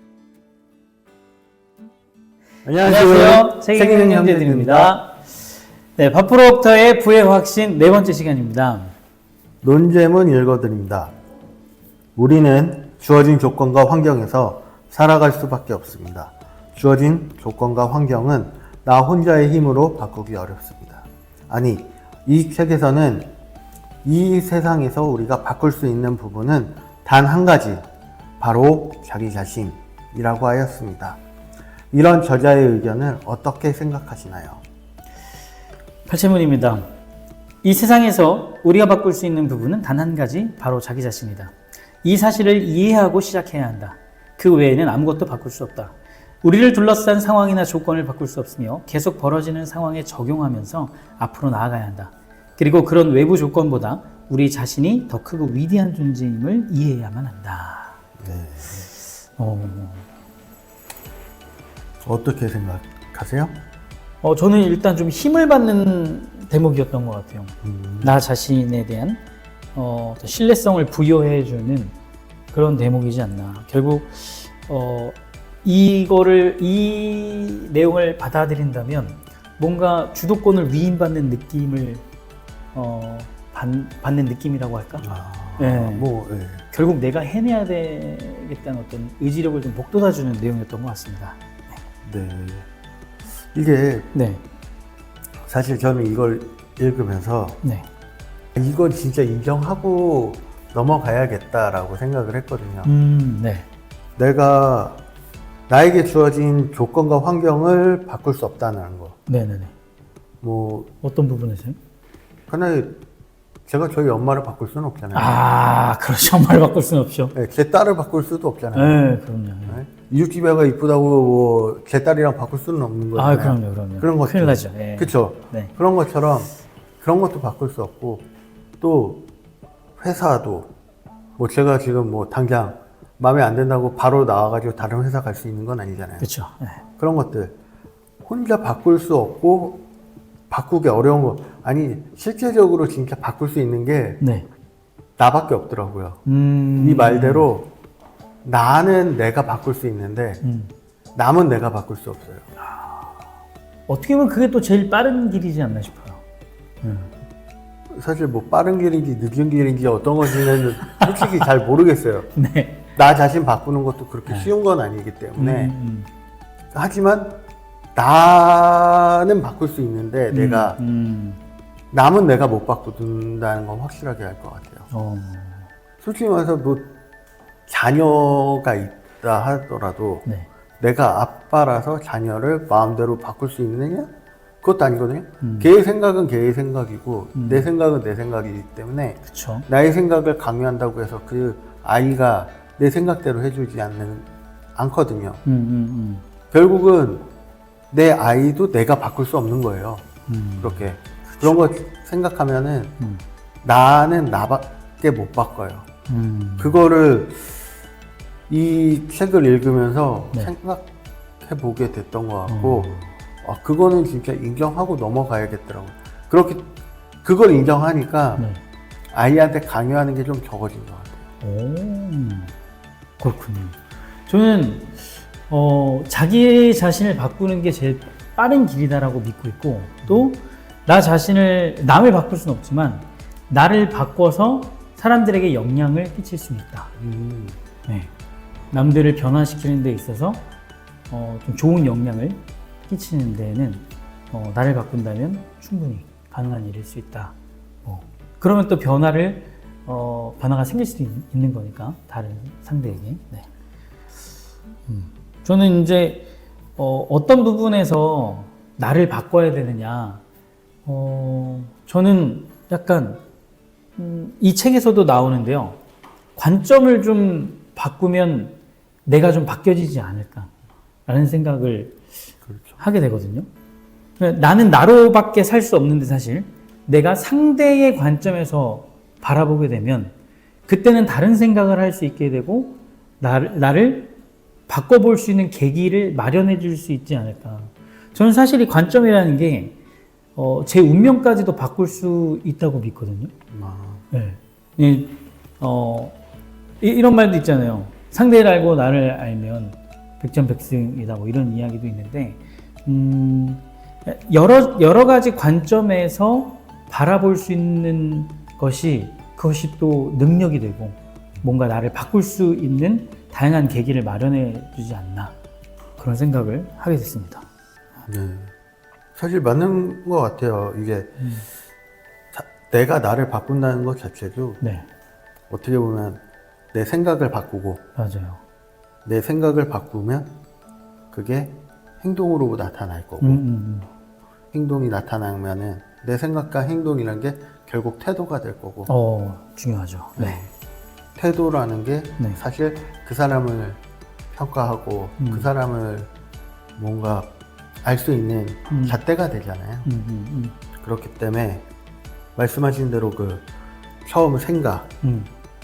안녕하세요. 책임있는 형제들입니다. 네, 바프로부터의 부의 확신 네 번째 시간입니다. 논제문 읽어드립니다. 우리는 주어진 조건과 환경에서 살아갈 수밖에 없습니다. 주어진 조건과 환경은 나 혼자의 힘으로 바꾸기 어렵습니다. 아니, 이 책에서는 이 세상에서 우리가 바꿀 수 있는 부분은 단 한 가지, 바로 자기 자신이라고 하였습니다. 이런 저자의 의견을 어떻게 생각하시나요? 팔체문입니다. 이 세상에서 우리가 바꿀 수 있는 부분은 단 한 가지, 바로 자기 자신이다. 이 사실을 이해하고 시작해야 한다. 그 외에는 아무것도 바꿀 수 없다. 우리를 둘러싼 상황이나 조건을 바꿀 수 없으며 계속 벌어지는 상황에 적용하면서 앞으로 나아가야 한다. 그리고 그런 외부 조건보다 우리 자신이 더 크고 위대한 존재임을 이해해야만 한다. 네. 어, 어떻게 생각하세요? 어, 저는 일단 좀 힘을 받는 대목이었던 것 같아요. 나 자신에 대한 어, 신뢰성을 부여해주는 그런 대목이지 않나. 결국 어, 이거를 이 내용을 받아들인다면 뭔가 주도권을 위임받는 느낌을 어, 받, 받는 느낌이라고 할까? 아, 네. 뭐, 예. 결국 내가 해내야 되겠다는 어떤 의지력을 좀 북돋아주는 내용이었던 것 같습니다. 네. 이게 네, 사실 저는 이걸 읽으면서 네, 이건 진짜 인정하고 넘어가야겠다라고 생각을 했거든요. 음, 네, 내가 나에게 주어진 조건과 환경을 바꿀 수 없다는 거. 네, 네, 네. 뭐, 어떤 부분에서요? 그러나 제가 저희 엄마를 바꿀 수는 없잖아요. 아, 그렇죠. 말 바꿀 수는 없죠. 네, 제 딸을 바꿀 수도 없잖아요. 네, 그럼요. 네? 이웃집 애가 이쁘다고 뭐 제 딸이랑 바꿀 수는 없는 거잖아요. 아, 그럼요, 그럼요. 그런 것 큰일 나죠. 예. 그렇죠. 네. 그런 것처럼 그런 것도 바꿀 수 없고 또 회사도 뭐 제가 지금 뭐 당장 마음에 안 든다고 바로 나와가지고 다른 회사 갈 수 있는 건 아니잖아요. 그렇죠. 네. 그런 것들 혼자 바꿀 수 없고 바꾸기 어려운 거 아니 실제적으로 진짜 바꿀 수 있는 게 네. 나밖에 없더라고요. 음. 이 말대로 나는 내가 바꿀 수 있는데 음. 남은 내가 바꿀 수 없어요. 어떻게 보면 그게 또 제일 빠른 길이지 않나 싶어요. 음. 사실 뭐 빠른 길인지 늦은 길인지 어떤 건지는 솔직히 잘 모르겠어요. 네. 나 자신 바꾸는 것도 그렇게 쉬운 건 아니기 때문에 음, 하지만 나는 바꿀 수 있는데 음. 내가 음. 남은 내가 못 바꾼다는 건 확실하게 할것 같아요. 어. 솔직히 말해서 뭐 자녀가 있다 하더라도 네. 내가 아빠라서 자녀를 마음대로 바꿀 수 있느냐? 그것도 아니거든요. 음. 걔의 생각은 걔의 생각이고 내 생각은 내 생각이기 때문에 그렇죠. 나의 생각을 강요한다고 해서 그 아이가 내 생각대로 해주지 않는 않거든요. 음, 음, 결국은 내 아이도 내가 바꿀 수 없는 거예요. 음. 그렇게 그런 거 생각하면은 음. 나는 나밖에 못 바꿔요. 음. 그거를 이 책을 읽으면서 네. 생각해 보게 됐던 것 같고, 아, 그거는 진짜 인정하고 넘어가야겠더라고. 그렇게 그걸 인정하니까 네. 아이한테 강요하는 게 좀 적어진 것 같아요. 오, 그렇군요. 저는 어, 자기 자신을 바꾸는 게 제일 빠른 길이다라고 믿고 있고 또 나 자신을 남을 바꿀 수는 없지만 나를 바꿔서 사람들에게 영향을 끼칠 수는 있다. 음, 네. 남들을 변화시키는 데 있어서 어, 좀 좋은 영향을 끼치는 데에는 어, 나를 바꾼다면 충분히 가능한 일일 수 있다. 뭐. 그러면 또 변화를 어, 변화가 생길 수도 있, 는 거니까 다른 상대에게. 네. 음. 저는 이제 어, 어떤 부분에서 나를 바꿔야 되느냐. 어, 저는 약간 음, 이 책에서도 나오는데요. 관점을 좀 바꾸면 내가 좀 바뀌어지지 않을까라는 생각을 그렇죠. 하게 되거든요. 그러니까 나는 나로밖에 살 수 없는데 사실 내가 상대의 관점에서 바라보게 되면 그때는 다른 생각을 할 수 있게 되고 나를, 나를 바꿔볼 수 있는 계기를 마련해 줄 수 있지 않을까. 저는 사실 이 관점이라는 게 어, 제 운명까지도 바꿀 수 있다고 믿거든요. 아, 네. 이, 어, 이, 이런 말도 있잖아요. 상대를 알고 나를 알면 백전백승이다 뭐 이런 이야기도 있는데 음, 여러 여러 가지 관점에서 바라볼 수 있는 것이 그것이 또 능력이 되고 뭔가 나를 바꿀 수 있는 다양한 계기를 마련해 주지 않나 그런 생각을 하게 됐습니다. 네. 사실 맞는 것 같아요. 이게 자- 내가 나를 바꾼다는 것 자체도 네, 어떻게 보면 내 생각을 바꾸고 맞아요. 내 생각을 바꾸면 그게 행동으로 나타날 거고 음, 음, 행동이 나타나면은 내 생각과 행동이란 게 결국 태도가 될 거고 음. 어, 중요하죠. 네. 태도라는 게 네. 사실 그 사람을 평가하고 음. 그 사람을 뭔가 알 수 있는 음. 잣대가 되잖아요. 음, 음, 그렇기 때문에 말씀하신 대로 그 처음 생각, 음,